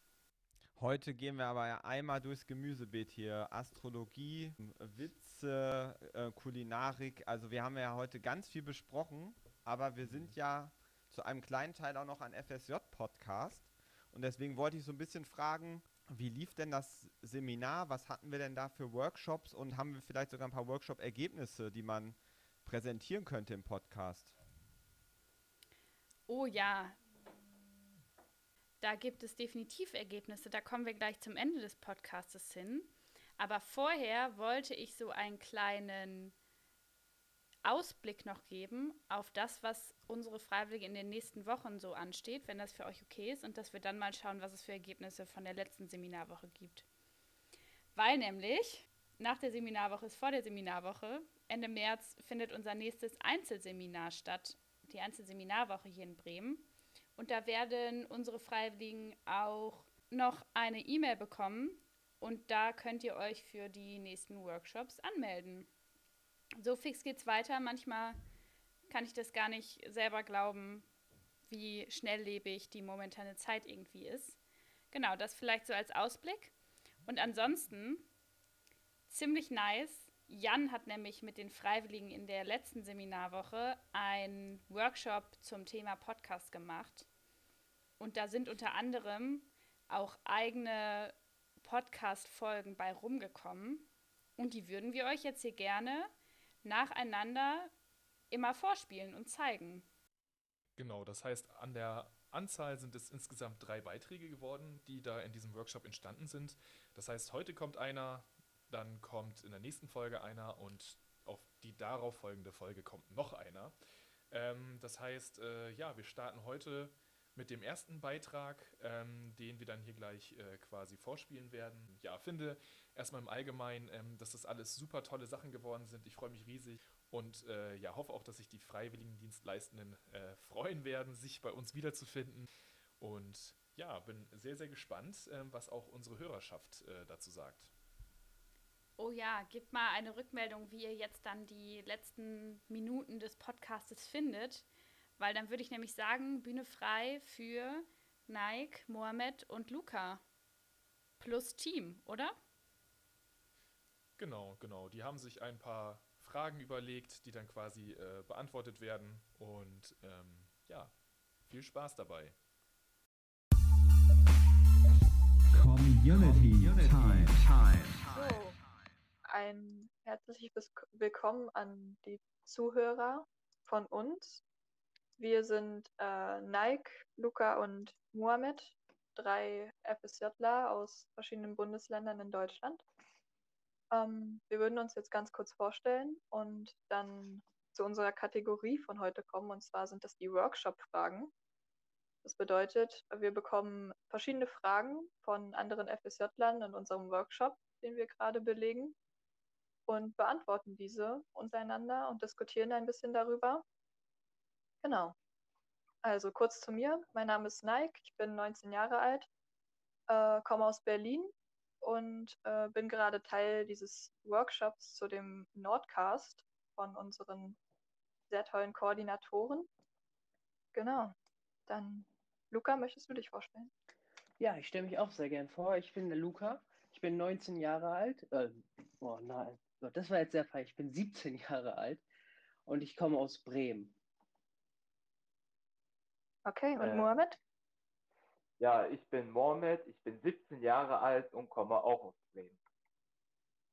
Heute gehen wir aber einmal durchs Gemüsebeet hier. Astrologie, Witze, äh, Kulinarik. Also wir haben ja heute ganz viel besprochen, aber wir sind ja zu einem kleinen Teil auch noch ein FSJ-Podcast. Und deswegen wollte ich so ein bisschen fragen, wie lief denn das Seminar? Was hatten wir denn da für Workshops? Und haben wir vielleicht sogar ein paar Workshop-Ergebnisse, die man präsentieren könnte im Podcast? Oh ja, da gibt es definitiv Ergebnisse. Da kommen wir gleich zum Ende des Podcasts hin. Aber vorher wollte ich so einen kleinen Ausblick noch geben auf das, was unsere Freiwillige in den nächsten Wochen so ansteht, wenn das für euch okay ist, und dass wir dann mal schauen, was es für Ergebnisse von der letzten Seminarwoche gibt. Weil nämlich nach der Seminarwoche ist vor der Seminarwoche, Ende März findet unser nächstes Einzelseminar statt, die Einzelseminarwoche hier in Bremen. Und da werden unsere Freiwilligen auch noch eine E-Mail bekommen und da könnt ihr euch für die nächsten Workshops anmelden. So fix geht's weiter. Manchmal kann ich das gar nicht selber glauben, wie schnelllebig die momentane Zeit irgendwie ist. Genau, das vielleicht so als Ausblick. Und ansonsten ziemlich nice. Jan hat nämlich mit den Freiwilligen in der letzten Seminarwoche einen Workshop zum Thema Podcast gemacht. Und da sind unter anderem auch eigene Podcast-Folgen bei rumgekommen. Und die würden wir euch jetzt hier gerne nacheinander immer vorspielen und zeigen. Genau, das heißt, an der Anzahl sind es insgesamt drei Beiträge geworden, die da in diesem Workshop entstanden sind. Das heißt, heute kommt einer, dann kommt in der nächsten Folge einer und auf die darauf folgende Folge kommt noch einer. Ähm, das heißt, äh, ja, wir starten heute mit dem ersten Beitrag, ähm, den wir dann hier gleich äh, quasi vorspielen werden. Ja, finde erstmal im Allgemeinen, ähm, dass das alles super tolle Sachen geworden sind. Ich freue mich riesig und äh, ja, hoffe auch, dass sich die Freiwilligendienstleistenden äh, freuen werden, sich bei uns wiederzufinden. Und ja, bin sehr, sehr gespannt, ähm, was auch unsere Hörerschaft äh, dazu sagt. Oh ja, gebt mal eine Rückmeldung, wie ihr jetzt dann die letzten Minuten des Podcastes findet. Weil dann würde ich nämlich sagen, Bühne frei für Nike, Mohamed und Luca. Plus Team, oder? Genau, genau. Die haben sich ein paar Fragen überlegt, die dann quasi äh, beantwortet werden. Und ähm, ja, viel Spaß dabei. Community Time. So, ein herzliches Willkommen an die Zuhörer von uns. Wir sind äh, Nike, Luca und Mohamed, drei FSJler aus verschiedenen Bundesländern in Deutschland. Ähm, wir würden uns jetzt ganz kurz vorstellen und dann zu unserer Kategorie von heute kommen. Und zwar sind das die Workshop-Fragen. Das bedeutet, wir bekommen verschiedene Fragen von anderen FSJ-Lern in unserem Workshop, den wir gerade belegen, und beantworten diese untereinander und diskutieren ein bisschen darüber. Genau. Also kurz zu mir. Mein Name ist Nike, ich bin 19 Jahre alt, äh, komme aus Berlin und äh, bin gerade Teil dieses Workshops zu dem Nordcast von unseren sehr tollen Koordinatoren. Genau. Dann, Luca, möchtest du dich vorstellen? Ja, ich stelle mich auch sehr gern vor. Ich bin der Luca. Ich bin 19 Jahre alt. Äh, oh nein, das war jetzt sehr falsch. Ich bin 17 Jahre alt und ich komme aus Bremen. Okay, und Äh, Mohammed? Ja, ich bin Mohamed, ich bin 17 Jahre alt und komme auch aus Bremen.